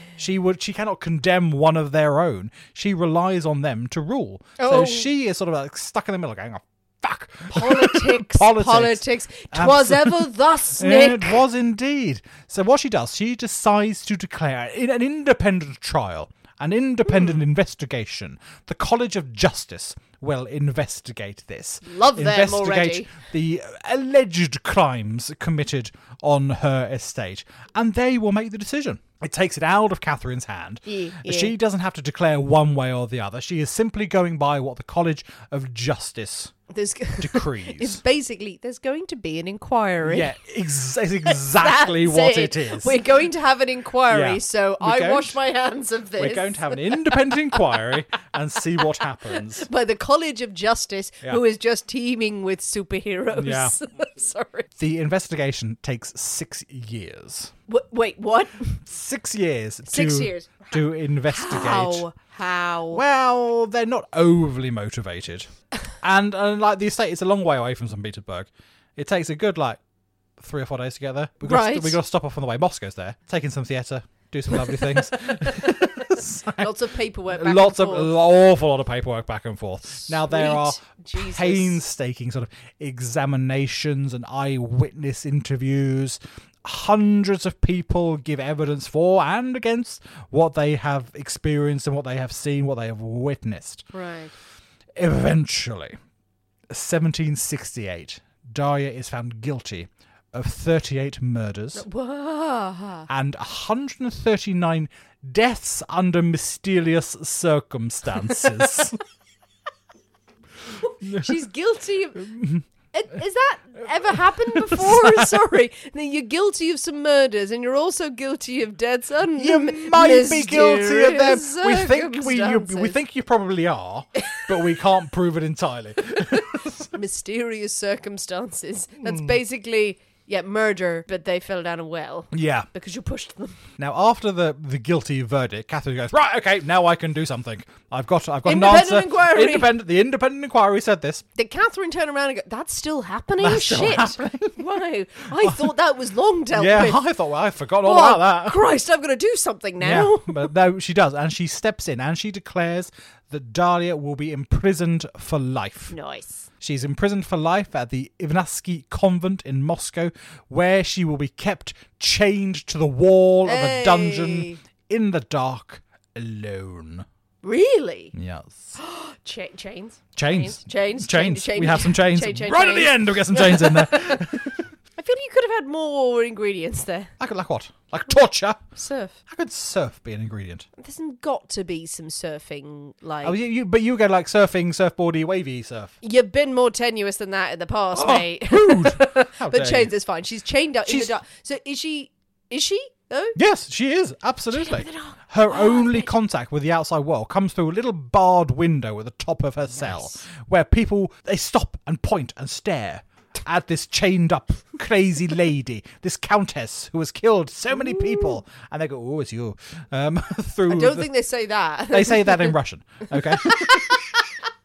She would she cannot condemn one of their own. She relies on them to rule. Oh. So she is sort of like stuck in the middle going, oh, fuck. politics, politics. Twas Absolutely. ever thus, Nick. It was indeed. So what she does, she decides to declare in an independent trial, an independent Hmm. investigation. The College of Justice will investigate this. Love them investigate already. The alleged crimes committed on her estate, and they will make the decision. It takes it out of Catherine's hand. Yeah, yeah. She doesn't have to declare one way or the other. She is simply going by what the College of Justice There's, decrees. it's basically, there's going to be an inquiry. Yeah, ex- that's exactly That's what it is. We're going to have an inquiry, Yeah. so We're I going wash to- my hands of this. We're going to have an independent inquiry and see what happens. by the College of Justice, Yeah. who is just teeming with superheroes. Yeah. Sorry. The investigation takes six years. W- wait, what? Six years. Six to, years. to investigate. How? How? Well, they're not overly motivated, and and like the estate is a long way away from St. Petersburg. It takes a good like three or four days to get there. We got Right. we got to stop off on the way. Moscow's there. Take in some theatre. Do some lovely things. Lots of paperwork. Back lots and of forth. awful lot of paperwork back and forth. Now there Sweet are Jesus. painstaking sort of examinations and eyewitness interviews. Hundreds of people give evidence for and against what they have experienced and what they have seen, what they have witnessed. Right. Eventually, 1768, Dyer is found guilty of 38 murders Oh. Whoa. and 139 deaths under mysterious circumstances. She's guilty. of- Has that ever happened before? Sorry, Now, you're guilty of some murders, and you're also guilty of dead son. You might be guilty of them. We think we you, we circumstances. think you probably are, but we can't prove it entirely. mysterious circumstances. Hmm. That's basically yeah murder, but they fell down a well yeah. because you pushed them. Now, after the, the guilty verdict, Catherine goes right. Okay, now I can do something. I've got I've got Independent an answer. inquiry. Independent. The independent inquiry said this. Did Catherine turn around and go, "That's still happening? That's still Shit! happening." wow, I thought that was long dealt yeah, with. I thought well, I forgot all Oh, about that. Christ, I'm going to do something now. Yeah, but no, she does, and she steps in and she declares that Dahlia will be imprisoned for life. Nice. She's imprisoned for life at the Ivanatsky convent in Moscow, where she will be kept chained to the wall of a Hey. dungeon in the dark, alone. Really? Yes. Cha- chains. Chains. Chains. Chains. Chain- we have some chains. chain- chain- right at the chains. end, we'll get some chains in there. I feel you could have had more ingredients there. I could, like what? Like torture? Surf. How could surf be an ingredient? There's got to be some surfing, like. Oh, you, you, but you go like surfing, surfboardy, wavy surf. You've been more tenuous than that in the past, mate. Oh, How dare but you. chains is fine. She's chained up in She's- the dark. So is she? Is she? Oh, Yes, she is absolutely. Her only contact with the outside world comes through a little barred window at the top of her cell, where people they stop and point and stare at this chained up crazy lady, this countess who has killed so many people, and they go, "Oh, it's you." Um, through I don't the- think they say that. they say that in Russian, okay?